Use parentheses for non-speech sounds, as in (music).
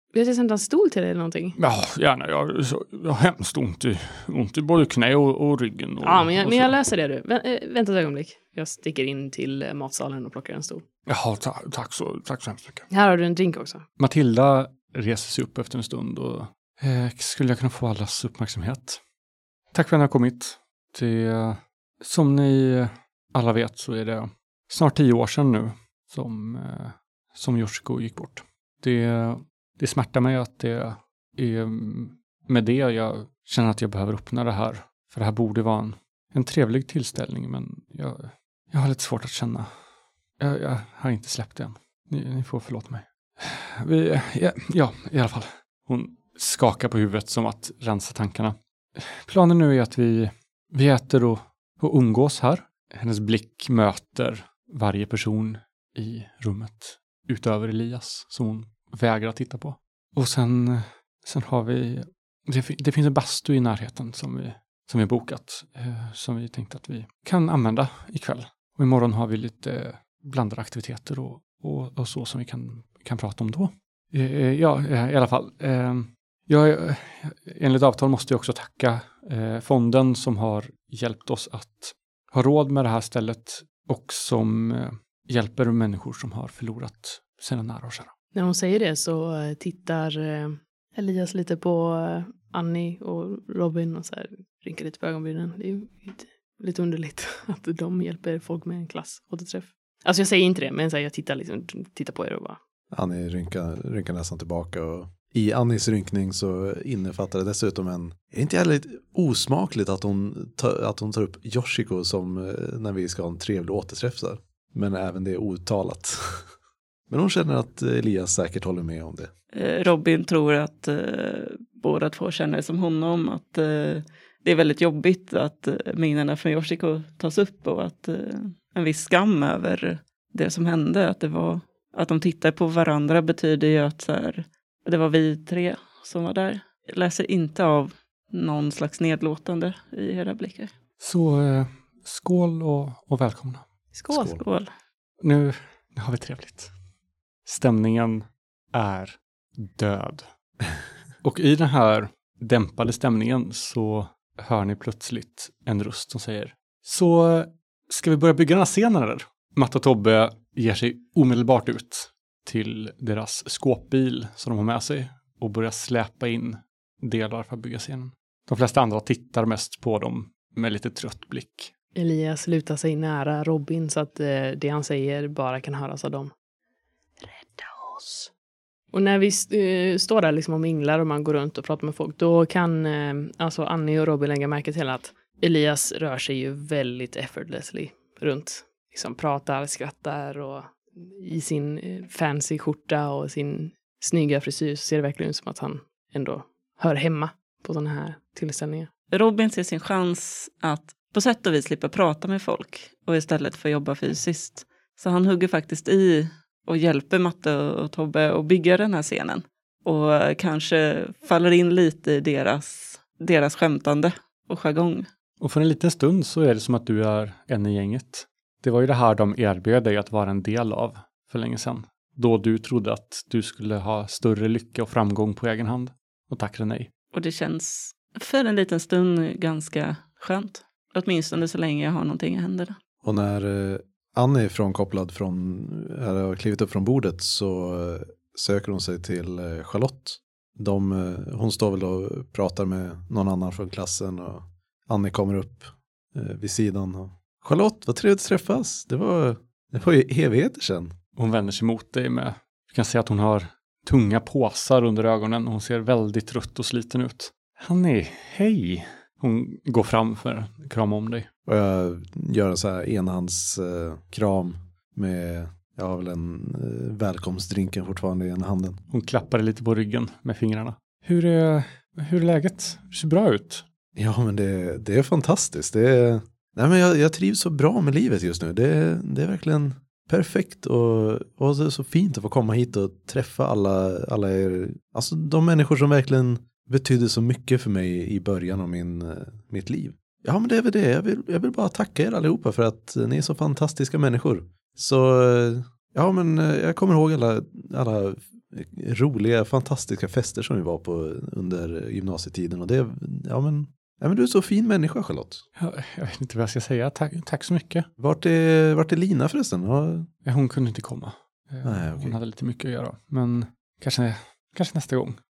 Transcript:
Jag ska hämta en stol till dig eller någonting. Ja, gärna. Jag, så- jag har hemskt ont i, ont i både knä och, och ryggen. Och, Ja, men jag, men jag löser det du. Vä äh, vänta ett ögonblick. Jag sticker in till eh, matsalen och plockar en stol. Jaha, ta, tack, så, tack så hemskt mycket. Här har du en drink också. Matilda reser sig upp efter en stund och eh, skulle jag kunna få allas uppmärksamhet? Tack för att ni har kommit. Det, som ni alla vet så är det snart tio år sedan nu som, eh, som Yoshiko gick bort. Det, det smärtar mig att det är med det jag känner att jag behöver öppna det här. För det här borde vara en, en trevlig tillställning men jag, jag har lite svårt att känna. Jag, jag har inte släppt det än. Ni, ni får förlåta mig. Vi, ja, ja, i alla fall. Hon skakar på huvudet som att rensa tankarna. Planen nu är att vi, vi äter och, och umgås här. Hennes blick möter varje person i rummet utöver Elias som hon vägrar titta på. Och sen, sen har vi, det, det finns en bastu i närheten som vi, som vi bokat, eh, som vi tänkte att vi kan använda ikväll. Och imorgon har vi lite blandade aktiviteter och, och, och så som vi kan, kan prata om då. Eh, ja, eh, i alla fall. Eh, jag, enligt avtal måste jag också tacka eh, fonden som har hjälpt oss att ha råd med det här stället och som eh, hjälper människor som har förlorat sina nära och kära. När hon säger det så eh, tittar eh, Elias lite på eh, Annie och Robin och så här, rynkar lite på ögonbrynen. Det är lite, underligt (laughs) att de hjälper folk med en klassåterträff. Alltså jag säger inte det, men så här, jag tittar, liksom, tittar på er och bara Annie rynkar, rynkar nästan tillbaka och i Annies rynkning så innefattar det dessutom en, är det inte jävligt osmakligt att hon, ta, att hon tar upp Yoshiko som när vi ska ha en trevlig återträff där. Men även det är outtalat. (laughs) Men hon känner att Elias säkert håller med om det. Eh, Robin tror att eh, båda två känner som honom, att eh, det är väldigt jobbigt att eh, minnena från Yoshiko tas upp och att eh, en viss skam över det som hände, att det var att de tittar på varandra betyder ju att så här, det var vi tre som var där. Jag läser inte av någon slags nedlåtande i era blickar. Så eh, skål och, och välkomna. skål. Skål. Skål. Nu, nu har vi trevligt. Stämningen är död. (laughs) Och i den här dämpade stämningen så hör ni plötsligt en röst som säger Så ska vi börja bygga den här scenen eller? Matt och Tobbe ger sig omedelbart ut till deras skåpbil som de har med sig och börjar släpa in delar för att bygga scenen. De flesta andra tittar mest på dem med lite trött blick. Elias lutar sig nära Robin så att eh, det han säger bara kan höras av dem. Oss. Och när vi eh, står där liksom och minglar och man går runt och pratar med folk, då kan eh, alltså Annie och Robin lägga märke till att Elias rör sig ju väldigt effortlessly runt. Liksom pratar, skrattar och i sin eh, fancy skjorta och sin snygga frisyr så ser det verkligen ut som att han ändå hör hemma på sådana här tillställningar. Robin ser sin chans att på sätt och vis slippa prata med folk och istället få jobba fysiskt. Så han hugger faktiskt i och hjälper Matte och Tobbe att bygga den här scenen. Och kanske faller in lite i deras, deras skämtande och jargong. Och för en liten stund så är det som att du är en i gänget. Det var ju det här de erbjöd dig att vara en del av för länge sedan. Då du trodde att du skulle ha större lycka och framgång på egen hand och tackade nej. Och det känns för en liten stund ganska skönt. Åtminstone så länge jag har någonting i händerna. Och när eh, Annie är frånkopplad från, eller har klivit upp från bordet så eh, söker hon sig till eh, Charlotte. De, eh, hon står väl och pratar med någon annan från klassen och Annie kommer upp vid sidan. Och, Charlotte, vad trevligt att träffas. Det var, det var ju evigheter sedan. Hon vänder sig mot dig med, du kan se att hon har tunga påsar under ögonen och hon ser väldigt trött och sliten ut. Annie, hej! Hon går fram för att krama om dig. Och jag gör en så här enhandskram eh, kram med, jag har väl en eh, välkomstdrinken fortfarande i ena handen. Hon klappar dig lite på ryggen med fingrarna. Hur är, hur är läget? Det ser bra ut. Ja, men det, det är fantastiskt. Det är, nej, men jag, jag trivs så bra med livet just nu. Det, det är verkligen perfekt och, och det är så fint att få komma hit och träffa alla, alla er, alltså de människor som verkligen betydde så mycket för mig i början av min, eh, mitt liv. Ja, men det är väl det. Jag vill, jag vill bara tacka er allihopa för att ni är så fantastiska människor. Så, eh, ja, men eh, jag kommer ihåg alla, alla roliga, fantastiska fester som vi var på under gymnasietiden. Och det, ja men, ja men du är så fin människa Charlotte. Jag, jag vet inte vad jag ska säga. Tack, tack så mycket. Vart är, vart är Lina förresten? Ja, Hon kunde inte komma. Eh, Nej. Hon hade lite mycket att göra. Men kanske, kanske nästa gång.